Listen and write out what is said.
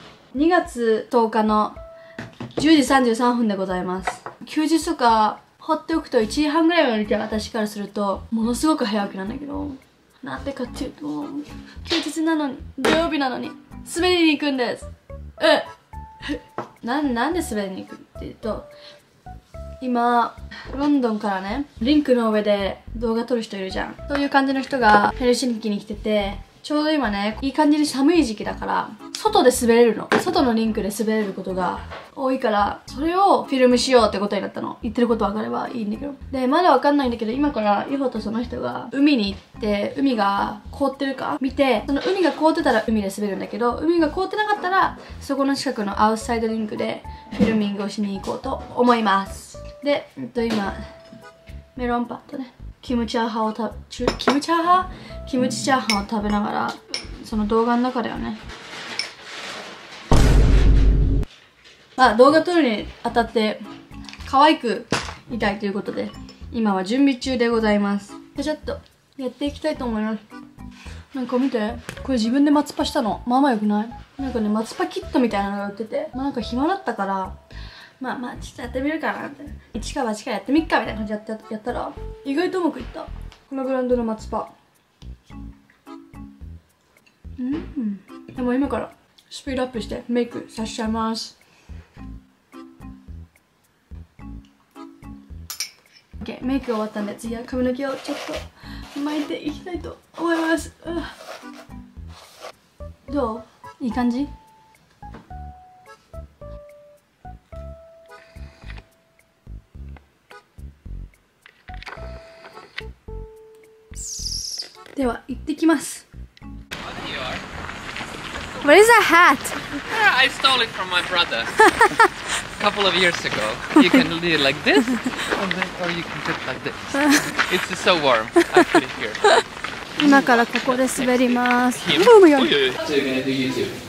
2月10日の10時33分でございます。休日とか、放っておくと1時半ぐらいまで寝て私からすると、ものすごく早起きなんだけど、なんでかっていうと、休日なのに、土曜日なのに、滑りに行くんです。え なん、なんで滑りに行くっていうと、今、ロンドンからね、リンクの上で動画撮る人いるじゃん。そういう感じの人がヘルシンキに来てて、ちょうど今ね、いい感じに寒い時期だから、外で滑れるの。外のリンクで滑れることが多いから、それをフィルムしようってことになったの。言ってること分かればいいんだけど。で、まだ分かんないんだけど、今からユホとその人が海に行って、海が凍ってるか見て、その海が凍ってたら海で滑るんだけど、海が凍ってなかったら、そこの近くのアウトサイドリンクでフィルミングをしに行こうと思います。で、えっと今、メロンパンとね、キムチャーハンを食べ、キムチャーハ？ンキムチチャーハンを食べながら、その動画の中ではね、まあ動画撮るにあたって、可愛くいたいということで、今は準備中でございます。でちょっと、やっていきたいと思います。なんか見て、これ自分で松パしたの。まあまあよくない？なんかね、松パキットみたいなのが売ってて、まあなんか暇だったから、まあまあちょっとやってみるかなみたいな一か八かやってみっかみたいな感じでやっやったら。意外とうまくいった。このブランドの松パうん。でも今からスピードアップしてメイクさせちゃいます。OK メイク終わったんで次は髪の毛をちょっと巻いていきたいと思います。どう？いい感じ？では行ってきます What is that hat? I stole it from my brother a couple of years ago. You can do it like this, then, or you can put it like this. It's so warm. I put it here. 今からここで滑ります。Oh my god. So you're gonna do YouTube?